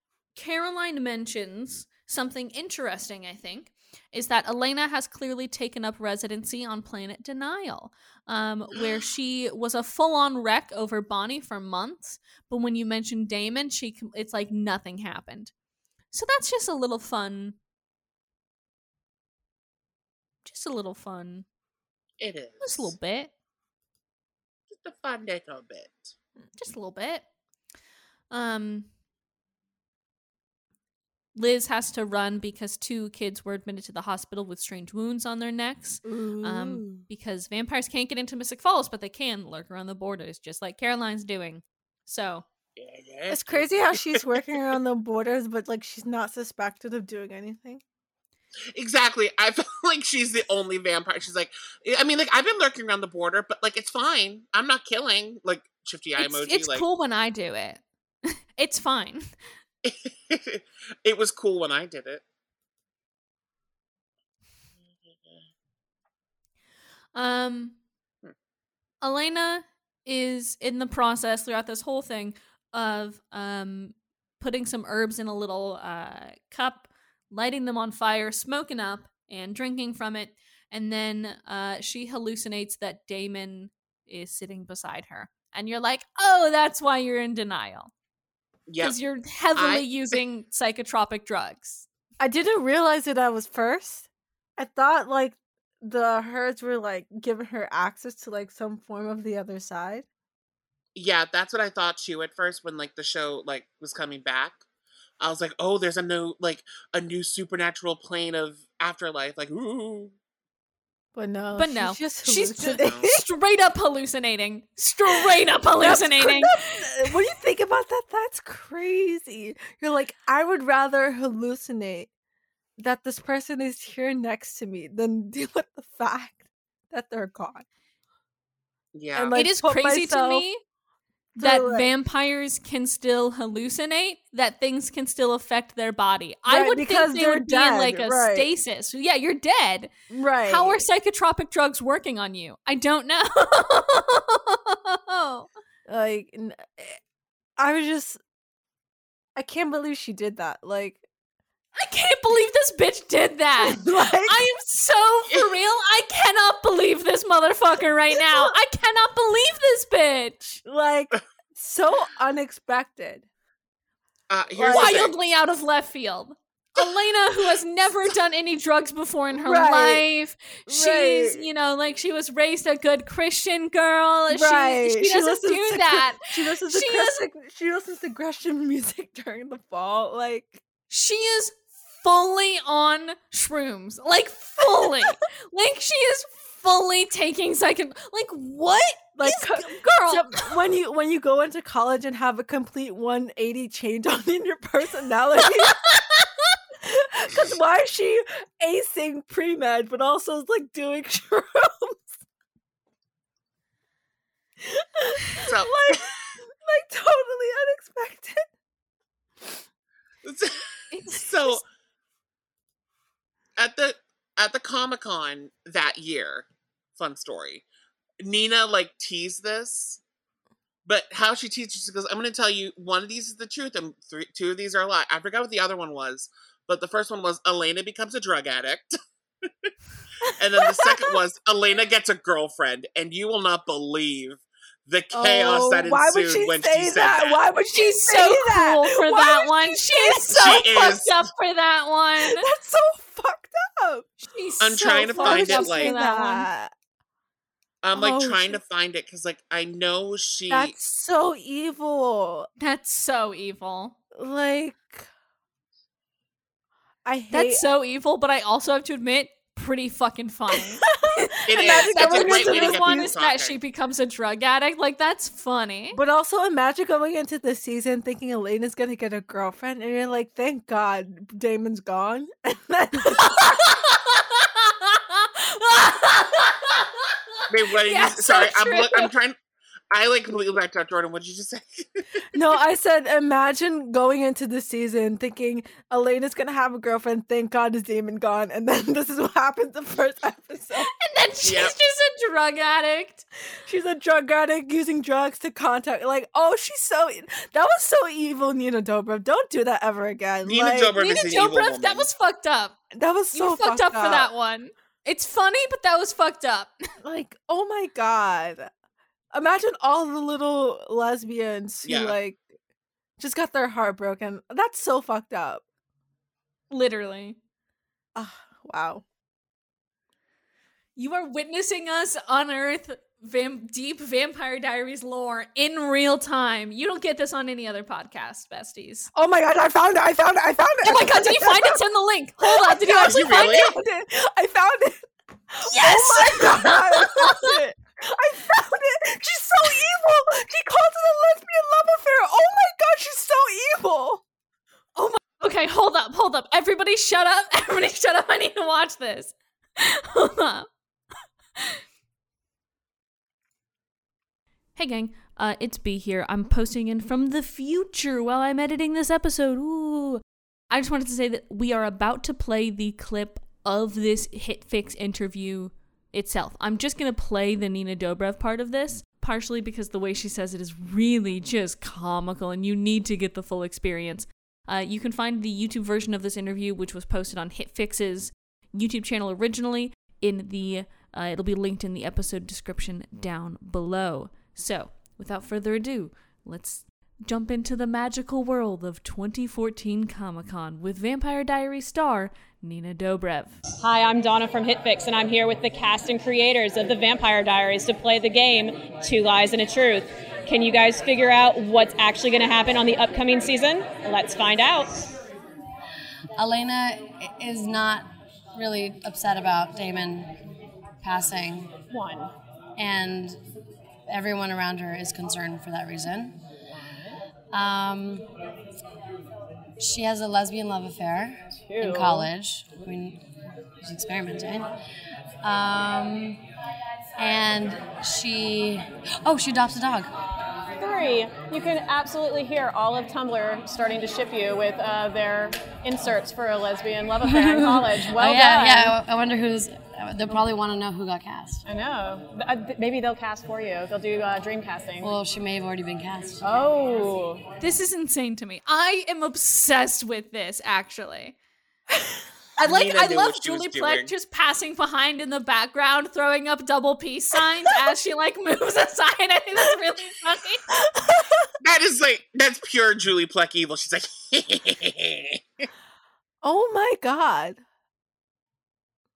Caroline mentions something interesting, I think, is that Elena has clearly taken up residency on planet Denial, um, where she was a full on wreck over Bonnie for months. But when you mention Damon, she it's like nothing happened. So that's just a little fun. Just a little fun. It is. Just a little bit. Just a fun little bit. just a little bit. Um, Liz has to run because two kids were admitted to the hospital with strange wounds on their necks. Um, because vampires can't get into Mystic Falls, but they can lurk around the borders, just like Caroline's doing. So, Yeah, yeah. it's crazy how she's working around the borders, but like she's not suspected of doing anything. Exactly. I feel like she's the only vampire. She's like, I mean, like I've been lurking around the border, but like it's fine. I'm not killing. Like shifty eye it's, emoji. it's like cool when I do it. it's fine. it was cool when I did it. Um, Hmm. Elena is in the process throughout this whole thing of um putting some herbs in a little uh cup, lighting them on fire, smoking up, and drinking from it. And then uh she hallucinates that Damon is sitting beside her. And you're like, oh, that's why you're in denial. Yeah. Because you're heavily I- using psychotropic drugs. I didn't realize that I was first. I thought like the herds were like giving her access to like some form of the other side. Yeah, that's what I thought too at first when like the show like was coming back. I was like, oh, there's a new like a new supernatural plane of afterlife. Like, ooh. But no, But she's no, just she's just straight up hallucinating. Straight up That's cra- hallucinating. that's- uh, when you think about that, that's crazy. You're like, I would rather hallucinate that this person is here next to me than deal with the fact that they're gone. Yeah. And, like, it is put crazy to me that it. vampires can still hallucinate, that things can still affect their body. I would think they would be in like a right. stasis. Yeah, you're dead. Right. How are psychotropic drugs working on you? I don't know. like eh, I was just I can't believe she did that. Like I can't believe this bitch did that. like I am so for real. I cannot believe this motherfucker right now. I cannot believe this bitch. like so unexpected. Uh, here's. Wildly out of left field. Elena, who has never done any drugs before in her Right. life, she's Right. you know like she was raised a good Christian girl. Right. She, she doesn't do to- that. She listens to She Christian, she listens to Christian music during the fall. Like She is fully on shrooms, like fully, like she is fully taking second. Like what? like co- girl. so when you when you go into college and have a complete 180 change on in your personality. Cause why is she acing pre med but also like doing shrooms? So- like, like totally unexpected. so at the at the Comic Con that year, fun story. Nina like teased this, but how she teaches she goes, "I'm going to tell you one of these is the truth, and three, two of these are a lie." I forgot what the other one was, but the first one was Elena becomes a drug addict, and then the second was Elena gets a girlfriend, and you will not believe the chaos Oh, that ensued why would she when say she said that? that. Why would she She's say so that? cool for Why that one. she She's say so She fucked is. up for that one. That's so fucked up. She's I'm so trying to fucked find it, like- that that. I'm like Oh, trying she- to find it because like I know she. That's so evil. That's so evil. Like, I hate. That's so evil, but I also have to admit, pretty fucking funny. It is. Imagine It's a going great into way to get one is that she becomes a drug addict. Like that's funny. But also imagine going into the season thinking Elena's gonna get a girlfriend, and you're like, "Thank God, Damon's gone." And then Wait, what did Yeah, you? so Sorry, I'm. I'm trying. I like completely backed out, Jordan. What did you just say? no, I said, imagine going into the season thinking Elena's gonna have a girlfriend. Thank God, is Damon gone? And then this is what happens the first episode. and then she's Yep. just a drug addict. She's a drug addict using drugs to contact. Like, oh, she's so. That was so evil, Nina Dobrev. Don't do that ever again. Nina like, Dobrev Nina is an evil Dobrev, woman. that was fucked up. That was so you fucked up, for that one. It's funny, but that was fucked up. Like, oh my god. Imagine all the little lesbians who Yeah. like just got their heart broken. That's so fucked up. Literally. Ah, wow. You are witnessing us unearth vam- deep Vampire Diaries lore in real time. You don't get this on any other podcast, besties. Oh my god, I found it. I found it. I found it. Oh my god, did you find it? Send the link. Hold on, did you actually you find really? it? found it. I found it. Yes! Oh my god. I found it. She's so evil. She calls it a lesbian love affair. Oh my god, she's so evil. Oh my. Okay, hold up, hold up. Everybody shut up. Everybody shut up. I need to watch this. Hold up. Hey gang, uh, it's B here. I'm posting in from the future while I'm editing this episode. Ooh. I just wanted to say that we are about to play the clip of this HitFix interview itself. I'm just gonna play the Nina Dobrev part of this, partially because the way she says it is really just comical and you need to get the full experience. Uh, you can find the YouTube version of this interview, which was posted on HitFix's YouTube channel originally, in the uh, it'll be linked in the episode description down below. So, without further ado, let's jump into the magical world of 2014 Comic Con with Vampire Diaries star Nina Dobrev. Hi, I'm Donna from HitFix, and I'm here with the cast and creators of the Vampire Diaries to play the game Two Lies and a Truth. Can you guys figure out what's actually going to happen on the upcoming season? Let's find out. Elena is not really upset about Damon passing, One. and everyone around her is concerned for that reason. Um, she has a lesbian love affair in college. I mean, she's experimenting. Um, and she, oh, she adopts a dog. Three, you can absolutely hear all of Tumblr starting to ship you with uh, their inserts for a lesbian love affair in college. Well oh, yeah, done. yeah. I wonder who's. They'll probably want to know who got cast. I know. Uh, Maybe they'll cast for you. They'll do uh, dream casting. Well, she may have already been cast. oh. This is insane to me. I am obsessed with this, actually. I like. Nina I love what she was Julie doing. Plec just passing behind in the background, throwing up double peace signs as she like moves aside. I think that's really funny. That is like that's pure Julie Plec evil. She's like, Oh my god.